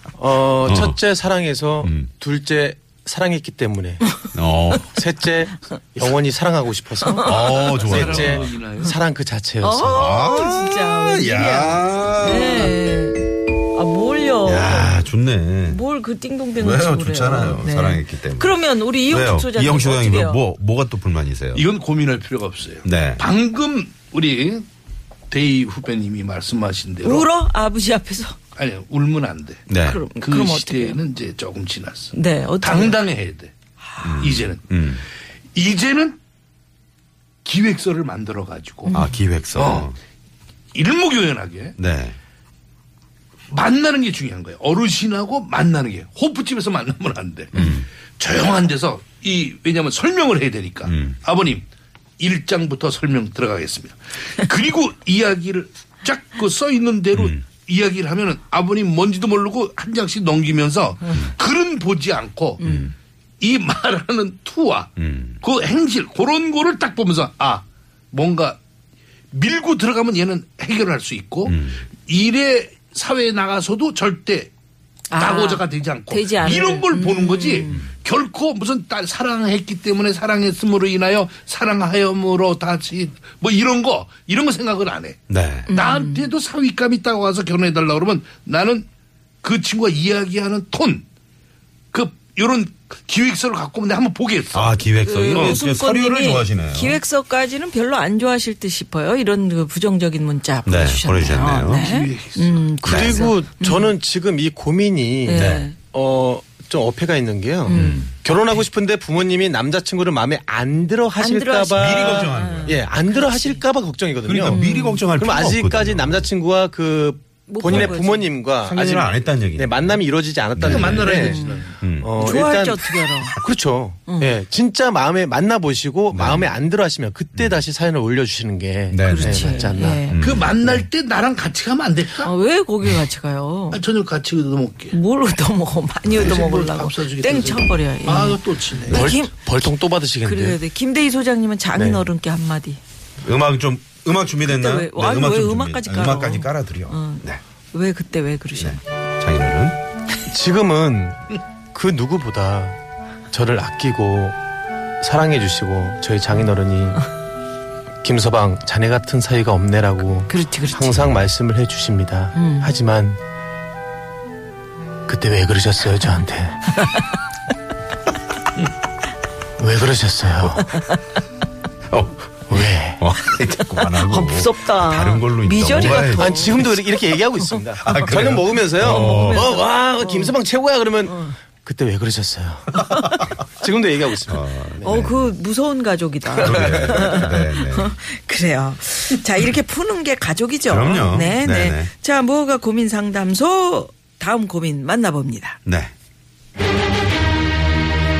어, 첫째 사랑해서 음. 둘째 사랑했기 때문에 어. 셋째 영원히 사랑하고 싶어서 어, 좋아요. 셋째 사랑 그 자체였어. 아, 진짜 웬일이야. 야. 네. 아 뭘요? 야, 좋네. 뭘 그 띵동댕을 왜요? 치고 좋잖아요. 그래요. 네. 사랑했기 때문에. 그러면 우리 이용식 소장님 이영 소장님 어떻게 해요? 뭐 뭐가 또 불만이세요? 이건 고민할 필요가 없어요. 네. 방금 우리 데이 후배님이 말씀하신 대로 울어 아버지 앞에서 아니 울면 안 돼. 네. 그럼 그 그럼 어떻게? 해요? 시대에는 이제 조금 지났어. 네 어떻게? 당당해야 돼. 이제는 음. 이제는 기획서를 만들어 가지고 아, 기획서. 어. 일목요연하게 네. 만나는 게 중요한 거예요. 어르신하고 만나는 게 호프집에서 만나면 안 돼. 조용한 데서 이 왜냐하면 설명을 해야 되니까 아버님 일장부터 설명 들어가겠습니다. 그리고 이야기를 쫙그써 있는 대로 이야기를 하면은 아버님 뭔지도 모르고 한 장씩 넘기면서 글은 보지 않고 이 말하는 투와 그 행실 그런 거를 딱 보면서 아 뭔가 밀고 들어가면 얘는 해결할 수 있고 음. 일에 사회에 나가서도 절대 아, 낙오자가 되지 않고 되지 음. 않을. 이런 걸 보는 거지 음. 결코 무슨 딸 사랑했기 때문에 사랑했음으로 인하여 사랑하여으로 다시 뭐 이런 거 이런 거 생각을 안 해. 네. 음. 나한테도 사위감 있다고 와서 결혼해 달라 그러면 나는 그 친구가 이야기하는 톤, 그 요런 기획서를 갖고 오면 내가 한번 보겠어. 아, 기획서. 그 이거 이제 오승권님이 서류를 좋아하시네요. 기획서까지는 별로 안 좋아하실 듯 싶어요. 이런 그 부정적인 문자 네, 보내주셨네요. 보내주셨네요. 기획서. 아, 음, 그리고 네. 저는 지금 이 고민이 네. 음. 어. 좀 어폐가 있는 게요. 결혼하고 싶은데 부모님이 남자친구를 마음에 안 들어 들어 하시- 하실까봐 미리 걱정하는 거예요. 예, 안 들어 하실까봐 걱정이거든요. 그러니까 미리 걱정할 그럼 필요가 아직까지 없거든요. 남자친구와 그 음. 못 본인의 본 거지. 부모님과 상견례를 안 했다는 얘기니까. 네, 만남이 이루어지지 않았다는 그러니까 만나라 얘기인데, 해야지. 나는. 어, 좋아할 줄 일단 어떻게 알아? 그렇죠. 음. 예, 진짜 마음에 만나 보시고 마음에 안 들어 하시면 그때 다시 사연을 올려 주시는 게 네, 예, 그렇지. 맞지 않나. 음. 예. 그 네. 만날 때 나랑 같이 가면 안 될까? 아, 왜 거기 같이 가요? 아, 저녁 같이 얻어먹게. 뭘 얻어먹어? 많이 그 얻어먹으려고. 뭐 밥 사주겠다. 땡 쳐버려. 예. 아, 이거 또 치네. 네. 벌, 김- 벌통 또 그래야 받으시겠는데. 돼. 김대희 소장님은 장인 어른께 한마디. 음악 좀 음악 준비됐나요? 그때 왜- 아니, 왜 좀 준비- 음악까지 어. 아, 깔아? 음악까지 깔아드려. 응. 네. 왜 그때 왜 그러셔? 네. 장인어른. 지금은 그 누구보다 저를 아끼고 사랑해 주시고 저희 장인어른이 김서방 자네 같은 사이가 없네라고 그렇지, 음. 그렇지. 항상 말씀을 해 주십니다. 하지만 그때 왜 그러셨어요 저한테? 왜 그러셨어요? 어. 왜? 어, 자꾸 안 하고. 아, 무섭다. 다른 네. 걸로 이제 미저리 넘어가야지. 같아. 아니 지금도 이렇게 얘기하고 있습니다. 그래요? 저녁 먹으면서요. 어. 어, 와 김서방 최고야 그러면 그때 왜 그러셨어요? 지금도 얘기하고 있습니다. 어, 그 무서운 가족이다. 그러게. 네, 네. 그래요. 자, 이렇게 푸는 게 가족이죠. 그럼요. 네, 네. 네네. 자, 뭐가 고민 상담소 다음 고민 만나봅니다. 네.